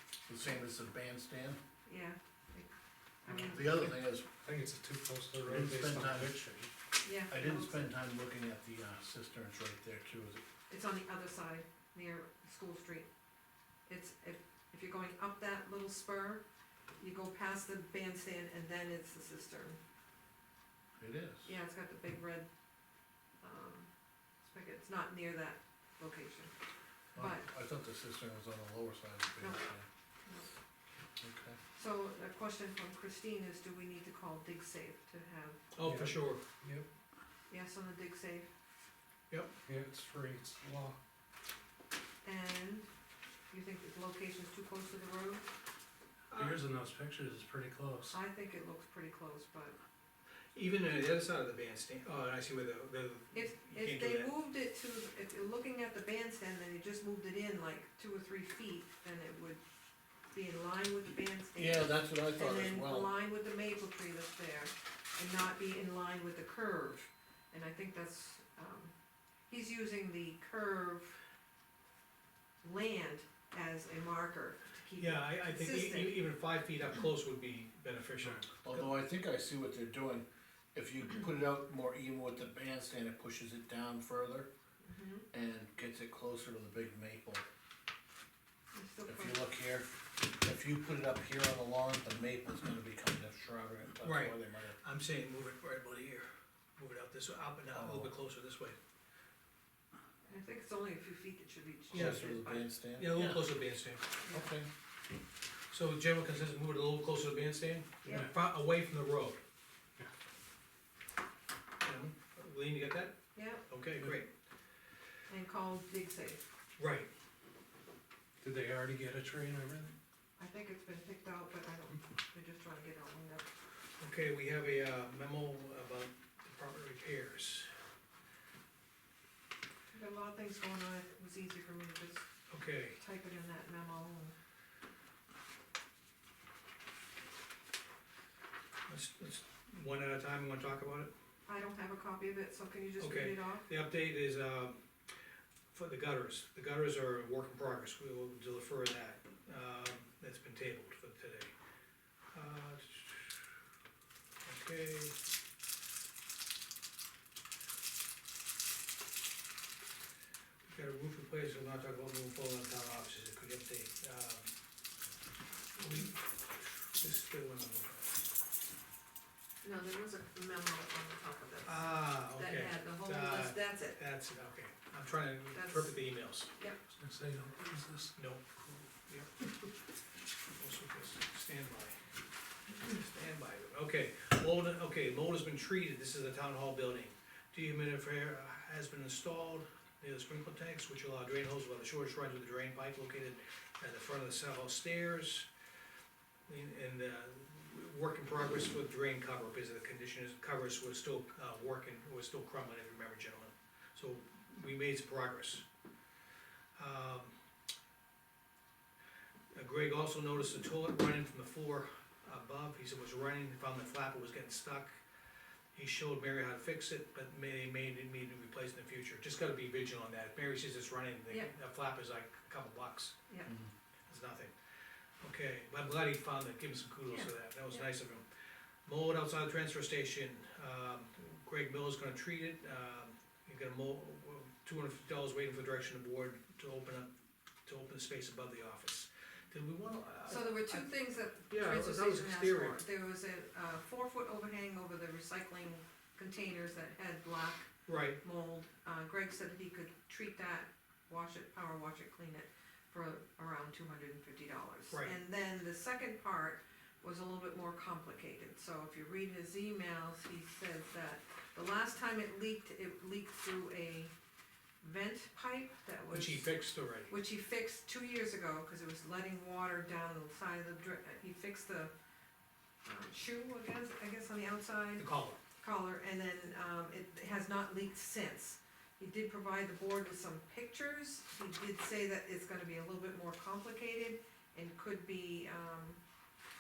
the same as the bandstand. Yeah. I mean, The other thing is, I think it's too close to the I didn't road based spend on time- the picture. yeah. I didn't spend time looking at the uh, cisterns right there too, is it- It's on the other side, near School Street. It's, if, if you're going up that little spur, you go past the bandstand and then it's the cistern. it is. Yeah, it's got the big red, um, spigot, it's not near that location. Oh, I thought the cistern was on the lower side of the No. bandstand. No. Okay. So a question from Christine is, do we need to call Dig Safe to have, Oh, for Yeah. sure. Yep, yes on the Dig Safe? yeah, it's free, it's law. And you think the location's too close to the road? Yours in those pictures is pretty close. I think it looks pretty close, but Even on the other side of the bandstand, oh, I see where the, the, you if, if can't do they that. moved it to, if you're looking at the bandstand, then you just moved it in like two or three feet, then it would be in line with the bandstand. Yeah, that's what I And thought as then well. align with the maple tree that's there, and not be in line with the curve. And I think that's, um, he's using the curve land as a marker to keep. it- Yeah, I, I think e- Consistent. e- even five feet up close would be beneficial. Although I think I see what they're doing, if you put it out more even with the bandstand, it pushes it down further Mhm, and gets it closer to the big maple. it's still If close. you look here, if you put it up here on the lawn, the maple's gonna be kind of shrouded, that's why Right. they might have. I'm saying move it right about here, move it out this, way, up and down, a little bit closer this way. I think it's only a few feet that should be Yeah. Closer to shifted, the but, bandstand? Yeah, a little closer to the bandstand. Okay, So general consensus, move it a little closer to the bandstand, yeah, far away from the road. Yeah. You know, Lean, you got that? yeah, Okay, great. and call dig safe. Right, Did they already get a tree and everything? I think it's been picked out, but I don't, they're just trying to get it all lined up. okay, we have a uh, memo about department repairs. Got a lot of things going on, it was easy for me to just Okay, type it in that memo and. let's, let's, one at a time, wanna talk about it? I don't have a copy of it, so can you just Okay. read it off? The update is, uh, for the gutters, the gutters are a work in progress, we will defer that, Um that's been tabled for today. Uh, Okay. We've got a roof replaced, we'll not talk about moving forward on town offices, it could update, um, we, this is the one I'm looking at. No, there was a memo on the top of this, Ah, okay. that had the whole Uh, list, that's it, That's, it, okay, I'm trying to That's- interpret the emails, I was gonna say, don't lose this. no, yep. Also, just stand by, stand by, okay, mold, okay, mold has been treated, this is the town hall building. Dehumidifier has been installed, near the sprinkler tanks, which allow drain hose by the shortest run to the drain pipe located at the front of the south stairs. And, and, uh, work in progress for drain cover, because the condition is, covers was still, uh, working, was still crumbling, if you remember, gentlemen. So, we made some progress. Um, uh, Greg also noticed the toilet running from the floor above, he said it was running, He found the flapper was getting stuck. He showed Mary how to fix it, but may, may need to replace in the future, just gotta be vigilant on that, if Mary says it's running, the, Yeah. the flapper's like a couple bucks. Yeah. Mhm. It's nothing. Okay, but I'm glad he found that, give him some kudos for that, that was Yeah. nice of him. Mold outside the transfer station, um, Greg Miller's gonna treat it, um, you got a mold, two hundred fifty dollars waiting for direction of board to open up, to open the space above the office. Did we wanna? uh, so there were two things that Yeah, that transfer was- that was station asked exterior. for, there was a, uh, four foot overhang over the recycling containers that had black Right, mold, uh, Greg said that he could treat that, wash it, power wash it, clean it for around two hundred and fifty dollars. Right. And then the second part was a little bit more complicated, so if you read his emails, he says that the last time it leaked, it leaked through a vent pipe that was. which he fixed already, which he fixed two years ago, cause it was letting water down the side of the dri- he fixed the um, shoe, I guess, I guess on the outside the collar. collar, and then, um, it has not leaked since. He did provide the board with some pictures, he did say that it's gonna be a little bit more complicated and could be, um,